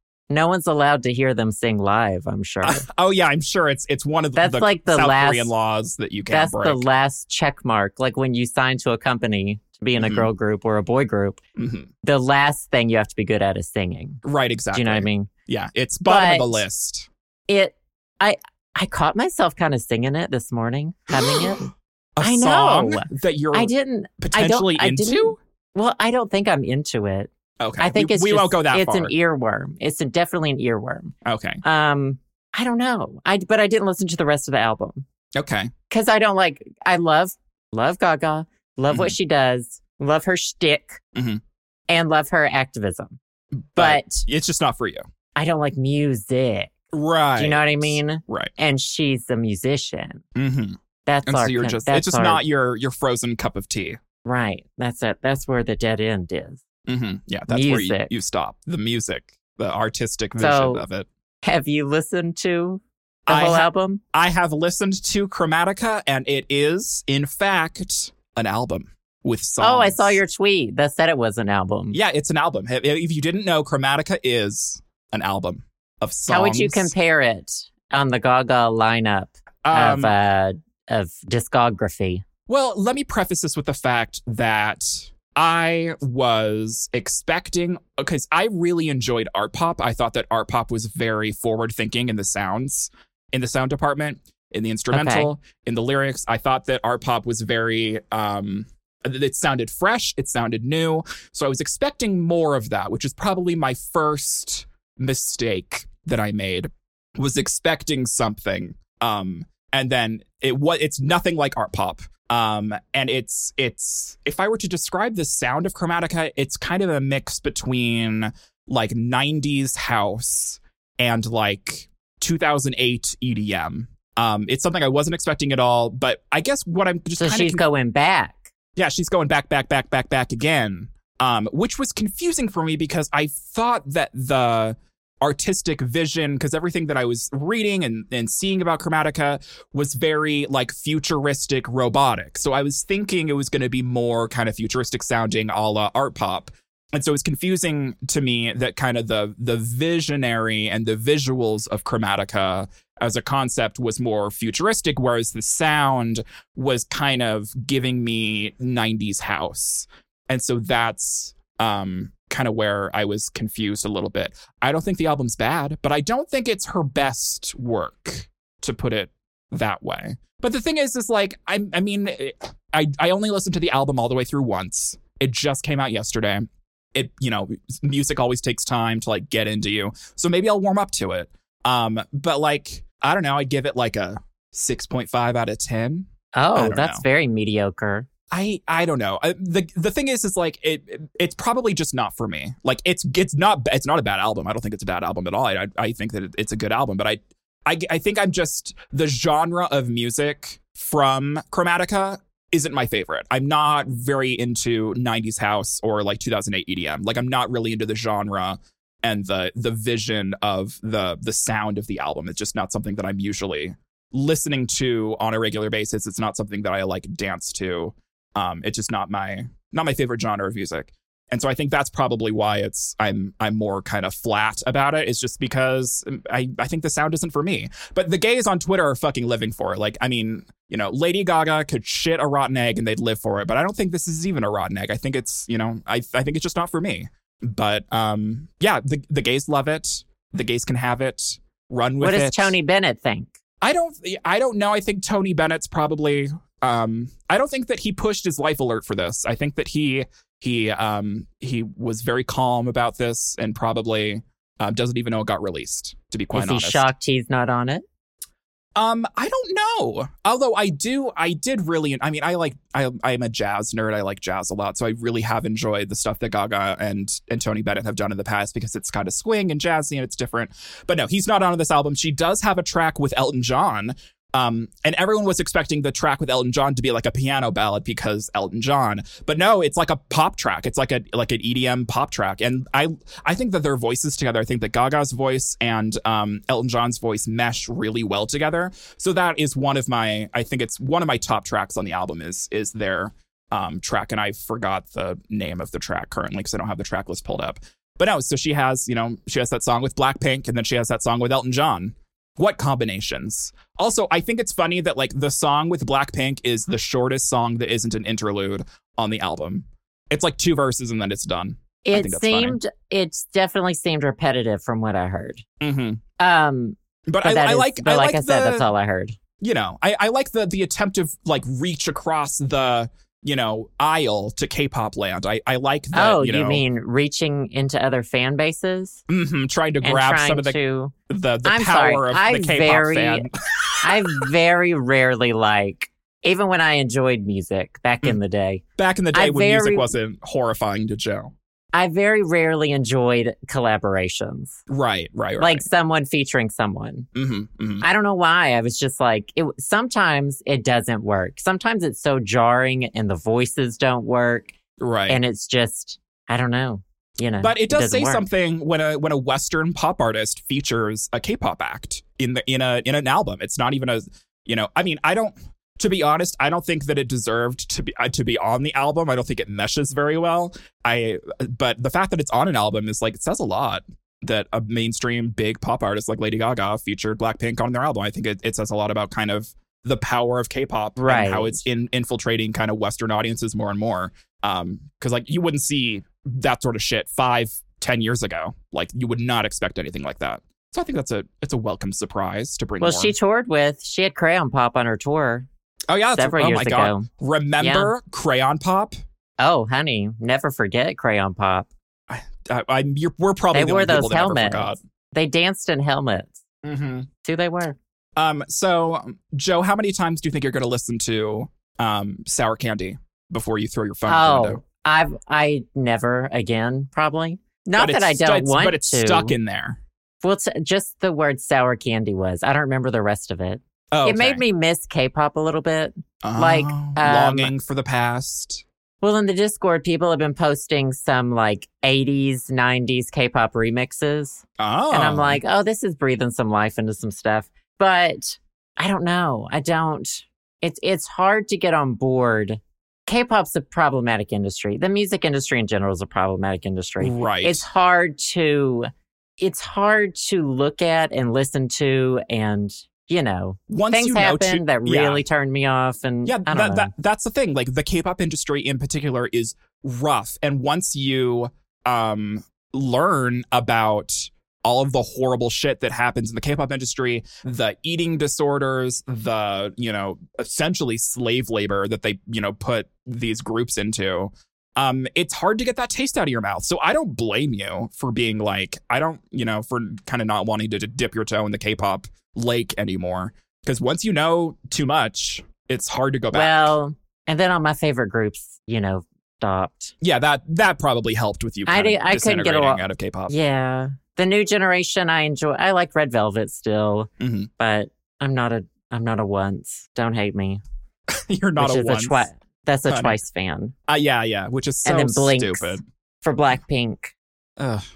no one's allowed to hear them sing live. I'm sure oh yeah, I'm sure it's it's one of the, That's the like the South last- Korean laws that you can't that's break. the last check mark. Like when you sign to a company to be in Mhm. a girl group or a boy group, Mhm. the last thing you have to be good at is singing. Right, exactly. Do you know what I mean? Yeah, it's bottom of the But- list. It, I, I caught myself kind of singing it this morning, humming it. A I song know. that you're I didn't. potentially I into. didn't- Well, I don't think I'm into it. okay, I think we, it's we just, won't go that It's far. an e earworm. It's a, definitely an earworm. okay, Um, I don't know. I but I didn't listen to the rest of the album okay, because I don't like. I love love Gaga. Love Mm-hmm. what she does. Love her shtick, Mhm. and love her activism. but, But, it's just not for you, I don't like music. right? Do you know what I mean? Right. And she's a musician. Mm-hmm. That's And our. so you're con- just that's it's just our- not your your frozen cup of tea. right. That's it. That's where the dead end is. hmm Yeah, that's where you, Music. you stop. The music, the artistic vision So, of it. Have you listened to the I whole ha- album? I have listened to Chromatica, and it is, in fact, an album with songs. Oh, I saw your tweet that said it was an album. Yeah, it's an album. If- If you didn't know, Chromatica is an album of songs. How would you compare it on the Gaga lineup Um, of uh, of discography? Well, let me preface this with the fact that I was expecting because I really enjoyed art pop. I thought that art pop was very forward thinking in the sounds, in the sound department, in the instrumental, in the lyrics. I thought that art pop was very um th- it sounded fresh, it sounded new. So I was expecting more of that, which is probably my first mistake that I made was expecting something um and then it was it's nothing like art pop um and it's it's if i were to describe the sound of chromatica it's kind of a mix between like 90s house and like 2008 edm E um it's something i wasn't expecting at all but i guess what i'm just So kind she's of going back. yeah, she's going back, back, back, back, back again. Um, which was confusing for me because I thought that the artistic vision, because everything that I was reading and, and seeing about Chromatica was very like futuristic robotic. So I was thinking it was going to be more kind of futuristic sounding a la art pop. And so it's confusing to me that kind of the the visionary and the visuals of Chromatica as a concept was more futuristic, whereas the sound was kind of giving me 90s house. And so that's um kind of where I was confused a little bit. I don't think the album's bad, but I don't think it's her best work to put it that way. But the thing is is like I I mean I I only listened to the album all the way through once. It just came out yesterday. It you know, music always takes time to like get into you. So maybe I'll warm up to it. Um but like I don't know, I'd give it like a 6.5 out of 10. I Oh, don't that's know. very mediocre. I I don't know. I, the The thing is, is like it. It's probably just not for me. Like it's it's not it's not a bad album. I don't think it's a bad album at all. I I, I think that it, it's a good album. But I, I I think I'm just the genre of music from Chromatica isn't my favorite. I'm not very into 90s house or like 2008 EDM. E Like I'm not really into the genre and the the vision of the the sound of the album. It's just not something that I'm usually listening to on a regular basis. It's not something that I like dance to. Um, it's just not my not my favorite genre of music. And so I think that's probably why it's I'm I'm more kind of flat about it. It's just because um, I, I think the sound isn't for me. But the gays on Twitter are fucking living for it. Like, I mean, you know, Lady Gaga could shit a rotten egg and they'd live for it. But I don't think this is even a rotten egg. I think it's, you know, I I think it's just not for me. But um yeah, the the gays love it. The gays can have it. Run with What does it. Tony Bennett think? I don't I don't know. I think Tony Bennett's probably um I don't think that he pushed his life alert for this. I think that he he um he was very calm about this and probably um, doesn't even know it got released, to be quite Is he honest. shocked he's not on it? Um, I don't know. Although I do, I did really. I mean, I like. I I am a jazz nerd. I like jazz a lot, so I really have enjoyed the stuff that Gaga and and Tony Bennett have done in the past because it's kind of swing and jazzy and it's different. But no, he's not on this album. She does have a track with Elton John. Um, and everyone was expecting the track with Elton John to be like a piano ballad because Elton John, but no, it's like a pop track. It's like a like an EDM pop track, and I I think that their voices together. I think that Gaga's voice and um, Elton John's voice mesh really well together. So that is one of my. I think it's one of my top tracks on the album. Is is their um, track, and I forgot the name of the track currently because I don't have the track list pulled up. But no, so she has, you know, she has that song with Blackpink and then she has that song with Elton John. What combinations? Also, I think it's funny that like the song with Blackpink is the shortest song that isn't an interlude on the album. It's like two verses and then it's done. I It think that's funny. seemed, it definitely seemed repetitive from what I heard. Mm-hmm. Um, But, but I, that I is- like, but I like like I said, the, that's all I heard. you know, I, I like the the attempt of like reach across the you know aisle to K-pop land. I I like that. oh, you, you, know, mean reaching into other fan bases mhm, trying to and grab trying some of the to? the, the I'm power sorry, of I the K-pop very- fan. I very rarely like, even when I enjoyed music Hmm. back in the day, Back in the day I when music very- wasn't horrifying to Joe. I very rarely enjoyed collaborations, Right, right, right. like someone featuring someone. hmm hmm I don't know why. I was just like, it, sometimes it doesn't work. Sometimes it's so jarring and the voices don't work. right. And it's just, I don't know, you know. but it does doesn't say work. something when a when a Western pop artist features a K-pop act in the in a in an album. It's not even a you know. I mean, I don't. To be honest, I don't think that it deserved to be uh, to be on the album. I don't think it meshes very well. I but the fact that it's on an album is like it says a lot that a mainstream big pop artist like Lady Gaga featured Blackpink on their album. I think it, it says a lot about kind of the power of K-pop Right. and how it's in infiltrating kind of Western audiences more and more. Um, because like you wouldn't see that sort of shit five, ten years ago. Like you would not expect anything like that. So I think that's a it's a welcome surprise to bring. Well, more. she toured with, she had Crayon Pop on her tour oh yeah, that's, several oh years my ago. god, remember Crayon Pop? Oh, honey, never forget Crayon Pop. I, I, you're, we're probably They the wore only people those that ever helmets. forgot. They danced in helmets. Mm-hmm. That's who they were. Um, so um, Joe, how many times do you think you're going to listen to um Sour Candy before you throw your phone? out the Oh, window? I've I never again probably. Not But that I it's- don't it's- want but it's to. stuck in there. well, t- just the word sour candy was. I don't remember the rest of it. Oh, It made okay. me miss K-pop a little bit. Oh, like, um, longing for the past. Well, in the Discord, people have been posting some like 80s, 90s K-pop remixes, Oh, and I'm like, oh, this is breathing some life into some stuff. But I don't know. I don't. It's it's hard to get on board. K-pop's a problematic industry. The music industry in general is a problematic industry. right. it's hard to it's hard to look at and listen to and you know Once things you know happen to- that yeah. really turned me off and yeah I don't know. that, that, that's the thing like the k-pop industry in particular is rough and once you um learn about all of the horrible shit that happens in the k-pop industry the eating disorders the you know essentially slave labor that they you know put these groups into um it's hard to get that taste out of your mouth so i don't blame you for being like i don't you know for kind of not wanting to dip your toe in the k-pop lake anymore because once you know too much it's hard to go back well and then all my favorite groups you know stopped yeah that that probably helped with you I kind of di- I couldn't get a disintegrating lot- out of k-pop yeah the new generation I enjoy I like Red Velvet still Mhm. but I'm not a I'm not a once don't hate me you're not which a is once a twi- that's a Honey. Twice fan Uh, yeah yeah which is so And then Blinks. stupid for Blackpink Ugh.